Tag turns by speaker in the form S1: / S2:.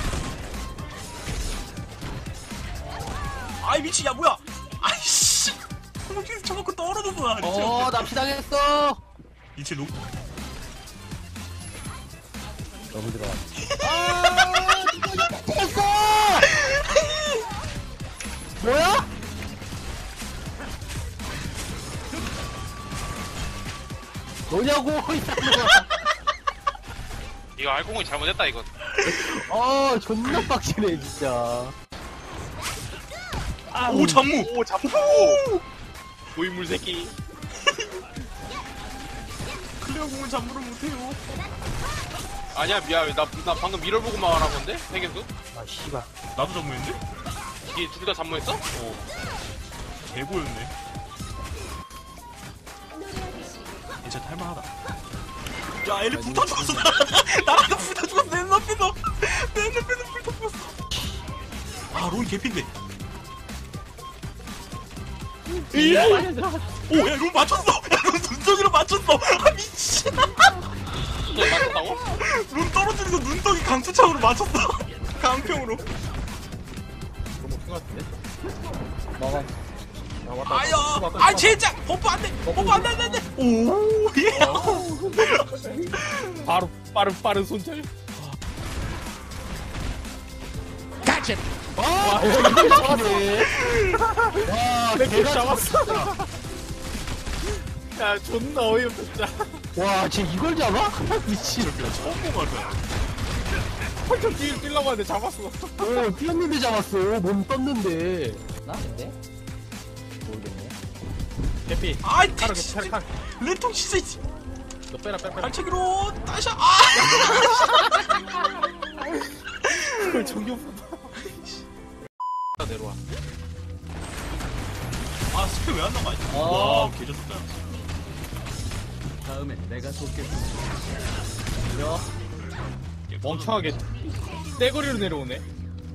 S1: 아이 미친 야 뭐야 아이씨 저먹고 떨어졌어 나 진짜
S2: 어 납치당했어
S1: 이체 녹
S3: 너무 들어가.
S2: 됐어 뭐야? 뭐냐고 이
S4: 이거 알공이 잘못했다 이건.
S2: 어 존나 빡치네 진짜.
S1: 오 잠무!
S4: 오 잡고 고인물 새끼.
S1: 클레어 공은 잠무를 못해요
S4: 아니야 미안. 나, 나 방금 미러 보고 말한 건데? 세계수?
S2: 아 씨발.
S1: 나도 잠무했는데?
S4: 이게 둘 다 잠모했어?
S1: 어. 개고였네. 괜찮다 할만하다. 야 엘리 붙어 죽었어. 나라도 붙어 죽었어. 내 눈앞에서 내 눈앞에서 붙어 죽었어. 아 로이 개핀데.
S3: 빨리 들어가.
S1: 오야 론 맞췄어. 야론 눈덩이로 맞췄어. 아 미친
S4: 너 맞췄다고?
S1: 론 떨어지는 거 눈덩이 강투창으로 맞췄어. 강평으로.
S5: 너무 큰것 같은데?
S3: 막아.
S5: 아
S1: 아야! 아 젠장 버프 안돼! 버프 안돼 안돼 오 예.
S5: 바로 빠른 빠른 손절.
S2: 와 이걸 잡았네. 와
S5: 내가 잡았어. 야 존나 어이없어 진짜
S2: 와 쟤 이걸 잡아? 미친.
S1: 처음 본 거야
S5: 펄쩍 뛰, 뛰려고 하는데 잡았어.
S2: 어 뛰었는데 잡았어. 몸 떴는데.
S3: 나? 근데? 모르겠네.
S5: 개피.
S1: 아이
S5: 개피
S1: 진짜
S5: 카로
S1: 렌통 진짜
S5: 너 빼라 빼라 빼라.
S1: 발차기로 다시 아!
S5: 그걸 정교보다 내려와.
S1: 아 스페 왜안 나가?
S3: 어.
S1: 와 개졌다.
S3: 다음엔 내가 돕겠어. 이려.
S5: 멍청하게 떼거리로 내려오네